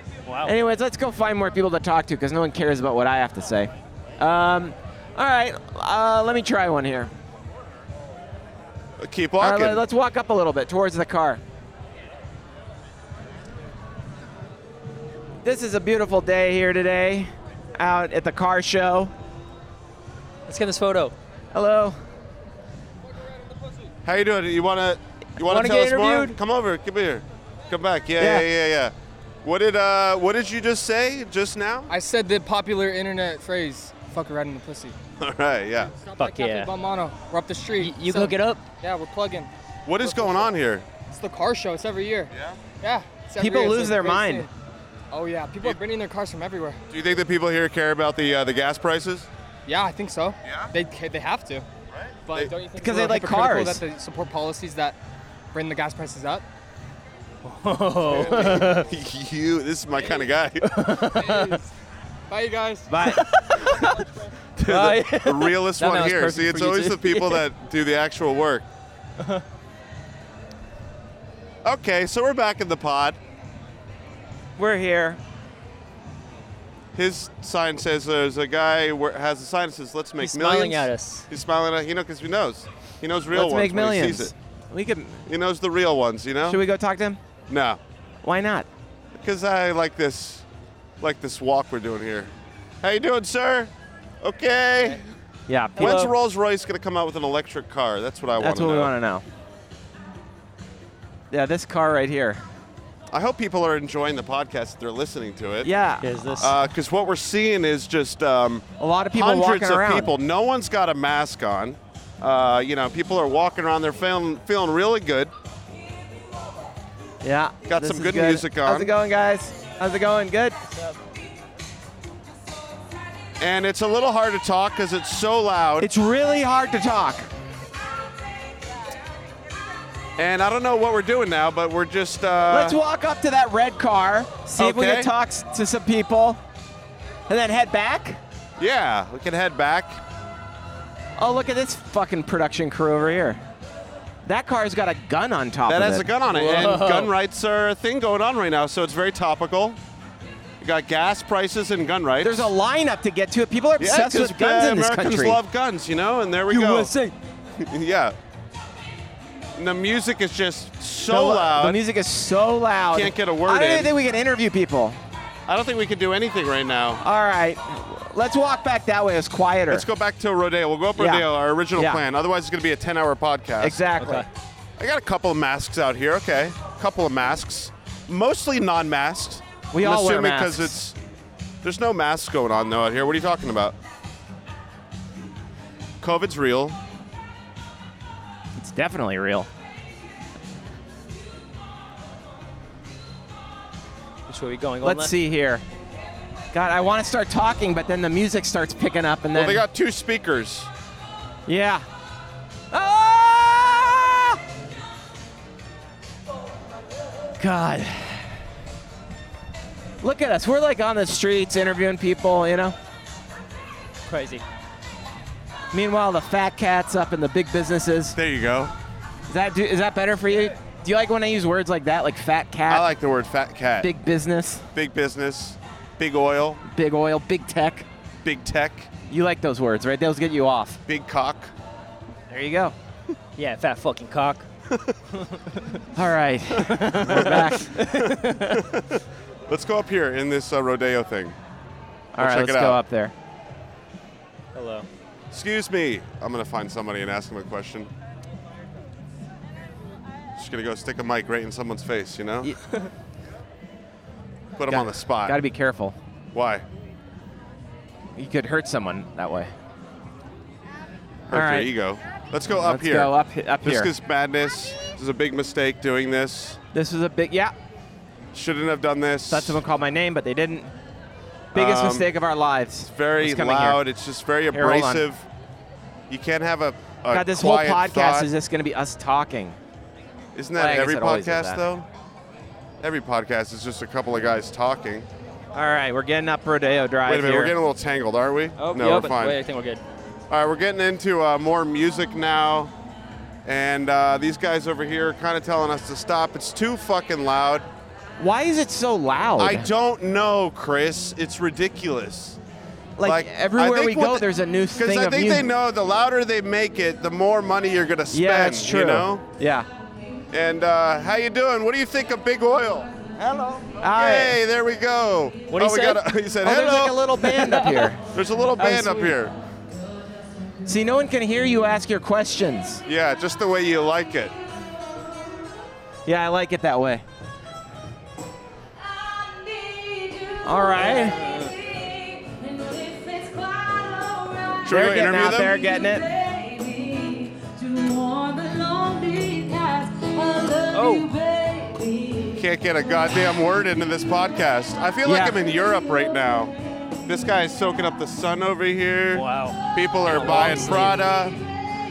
Wow. Anyways, let's go find more people to talk to because no one cares about what I have to say. Um, all right, uh, let me try one here. Keep All right, walking. let- let's walk up a little bit towards the car. This is a beautiful day here today, out at the car show. Let's get this photo. Hello. How you doing? You wanna you wanna, Wanna tell get us more? interviewed? Come over. Come here. Come back. Yeah, yeah, Yeah. yeah, yeah. What did uh what did you just say just now? I said the popular internet phrase, fuck right in the pussy. All right, yeah. Stop Fuck Cafe yeah. Bombano. We're up the street. You So- hook it up. Yeah, we're plugging. What is going on here? It's the car show. It's every year. Yeah. Yeah. it's every People year. It's lose a their great mind. scene. Oh yeah, people are bringing their cars from everywhere. Do you think the people here care about the uh, the gas prices? Yeah, I think so. Yeah? They ca- they have to. Right. But They- don't you think it's Because a they little like hypocritical cars. that they support policies that bring the gas prices up? you this is my kind of guy. Bye you guys. Bye. Bye. the realest That one man was here. perfect See, it's for you always too. the people that do the actual work. okay, so we're back in the pod. We're here. His sign says there's a guy where has a sign that says "Let's make He's millions. smiling at us. He's smiling at you know because he knows. He knows real Let's ones. make when he sees millions. it. We could. He knows the real ones. You know. Should we go talk to him? No, Why not? because I like this, like this walk we're doing here. How you doing, sir? Okay. Yeah. When's Rolls Royce gonna come out with an electric car? That's what I want That's to know. what we want to know. Yeah, this car right here. I hope people are enjoying the podcast. If they're listening to it. Yeah. Is this? Because what we're seeing is just um, a lot of people hundreds walking of around. people. No one's got a mask on. Uh, you know, people are walking around. They're feeling feeling really good. Yeah. Got this some is good music on. How's it going, guys? How's it going? Good. And it's a little hard to talk because it's so loud. It's really hard to talk. and I don't know what we're doing now, but we're just. Uh, Let's walk up to that red car, see if we okay. can talk s- to some people, and then head back. yeah, we can head back. Oh, look at this fucking production crew over here. That car's got a gun on top That of has it. a gun on it, and Whoa. gun rights are a thing going on right now, so it's very topical. We got gas prices and gun rights. There's a lineup to get to it. People are Yeah, obsessed 'cause, with guns uh, in this Americans country. love guns, you know, and there we go. yeah. And the music is just so The lo- loud. The music is so loud. Can't get a word I don't in. even think we can interview people. I don't think we can do anything right now. All right. Let's walk back that way. It's quieter. Let's go back to Rodeo. We'll go up Yeah. Rodeo, our original Yeah. plan. Otherwise, it's going to be a 10 hour podcast. Exactly. Okay. I got a couple of masks out here. Okay. A couple of masks. Mostly non masked. We I'm all wear assuming because masks. it's. There's no masks going on, though, out here. What are you talking about? COVID's real. It's definitely real. Which way are we going? Going Let's left? see here. God, I want to start talking, but then the music starts picking up, and then Well, they got two speakers. yeah. Ah! God, look at us. We're like on the streets interviewing people, you know. Crazy. Meanwhile, the fat cats up in the big businesses. There you go. Is that do, is that better for you? Do you like when I use words like that, like fat cat, I like the word fat cat. big business, big business, big oil, big oil, big tech? big tech, You like those words, right? Those get you off. big cock. There you go. Yeah, fat fucking cock. All right, we're back. All Let's go up here in this uh, rodeo thing. right, check let's it go out. up there. Hello. Excuse me. I'm gonna find somebody and ask them a question. Just gonna go stick a mic right in someone's face, you know? Ye- Put them Got- on the spot. Got to be careful. Why? You could hurt someone that way. Hurt All your right. ego. Let's go up Let's here. go up he- up This here. is madness. This is a big mistake doing this. This was a big yeah. Shouldn't have done this. Thought someone called my name, but they didn't. Biggest Um, mistake of our lives. very was coming here. loud. It's just very Here, hold on. abrasive. You can't have a, a God, this whole uh, quiet podcast thought. is just going to be us talking. Isn't Well, that I guess every it always is podcast that. though? Every podcast is just a couple of guys talking. All right, we're getting up Rodeo Drive Wait a minute, here. we're getting a little tangled, aren't we? Oh, no, yeah, we're but fine. Wait, I think we're good. All right, we're getting into uh, more music now, and uh, these guys over here are kind of telling us to stop. It's too fucking loud. Why is it so loud? I don't know, Chris. It's ridiculous. like, Like, I everywhere think we what go, the- there's a new thing Because I of think music. they know the louder they make it, the more money you're gonna spend. yeah, that's true. You know. Yeah. And uh, how you doing? What do you think of Big Oil? All right. Hey, there we go. What do you oh, we say? got a- he said Oh, hello. there's like a little band up here. There's a little band up sweet. here. See, no one can hear you ask your questions. Yeah, just the way you like it. Yeah, I like it that way. All right. Should we go They're getting interview out them? there, getting it. Can't get a goddamn word into this podcast. I feel like Yeah. I'm in Europe right now. This guy is soaking up the sun over here. Wow. People are buying Prada.